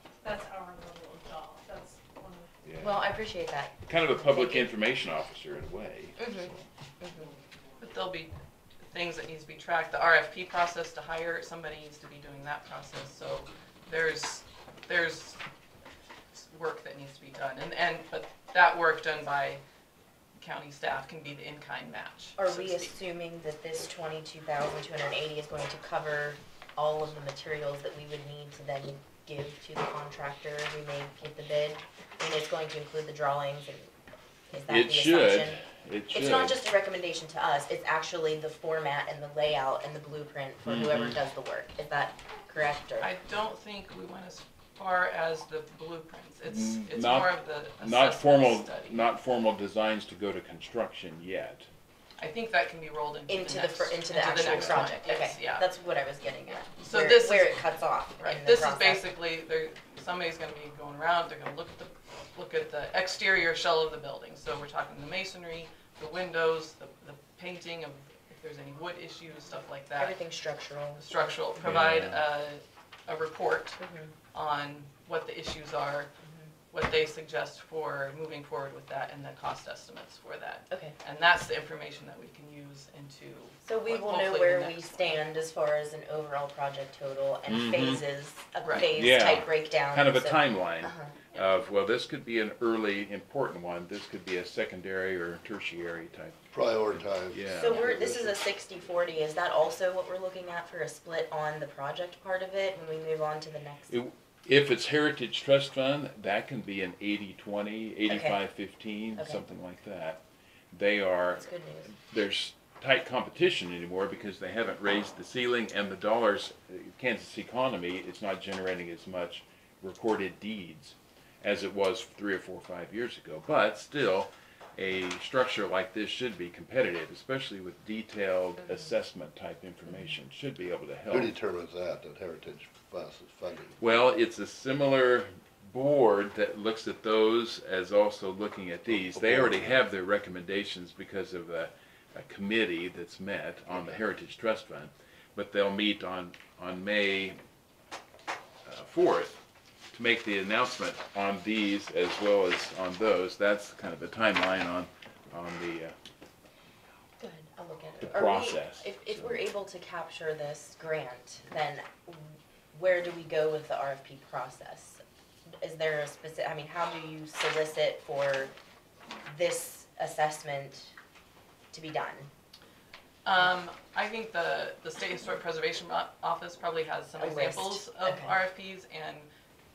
that's our level of job, that's one of, Yeah. Well, I appreciate that. Kind of a public information officer in a way. Mhm. But there'll be things that needs to be tracked, the RFP process to hire, somebody needs to be doing that process, so there's, there's work that needs to be done, and, and, but that work done by county staff can be the in-kind match. Are so to we speak. assuming that this twenty-two thousand two hundred and eighty is going to cover all of the materials that we would need to then give to the contractor who may get the bid? I mean, it's going to include the drawings and is that the It assumption? should, it should. It's not just a recommendation to us, it's actually the format and the layout and the blueprint for whoever Mhm. does the work. Is that correct or? I don't think we went as far as the blueprints, it's, Mm, it's not- more of the Not formal, assessment study. not formal designs to go to construction yet. I think that can be rolled into the Into the, next- fir- into the actual next one, project, okay. yes, yeah. That's what I was getting at. So where- this Where is- it cuts off in Right, the this is process. basically, they're, somebody's gonna be going around, they're gonna look at the, look at the exterior shell of the building. So we're talking the masonry, the windows, the, the painting of, if there's any wood issues, stuff like that. Everything structural. Structural, provide a, Yeah. a report Mm-hmm. on what the issues are, what they suggest for moving forward with that, and the cost estimates for that. Okay, And that's the information that we can use into. so we what- will know hopefully the where we next- stand as far as an overall project total and Mhm. phases, a Right. phase Yeah. type breakdown. Kind of a so- timeline Uh-huh. of, well, this could be an early important one, this could be a secondary or tertiary type, Prioritize. yeah. So we're, this is a sixty forty, is that also what we're looking at for a split on the project part of it when we move on to the next? It- If it's Heritage Trust Fund, that can be an 80-20, 85-15, Okay. something like that. They are, That's good news. there's tight competition anymore because they haven't raised the ceiling and the dollars, Kansas economy is not generating as much recorded deeds as it was three or four, or five years ago. But still, a structure like this should be competitive, especially with detailed assessment type information, should be able to help. Who determines that, that Heritage Bus is funding? Well, it's a similar board that looks at those as also looking at these. They already have their recommendations because of a, a committee that's met on the Heritage Trust Fund. But they'll meet on, on May uh, fourth to make the announcement on these as well as on those. That's kind of a timeline on, on the, uh, Good, I'll look at it. The Are we- process, If, if so. we're able to capture this grant, then where do we go with the RFP process? Is there a specific, I mean, how do you solicit for this assessment to be done? Um, I think the, the State Historic Preservation O- Office probably has some A list, examples of Oh, okay. RFPs and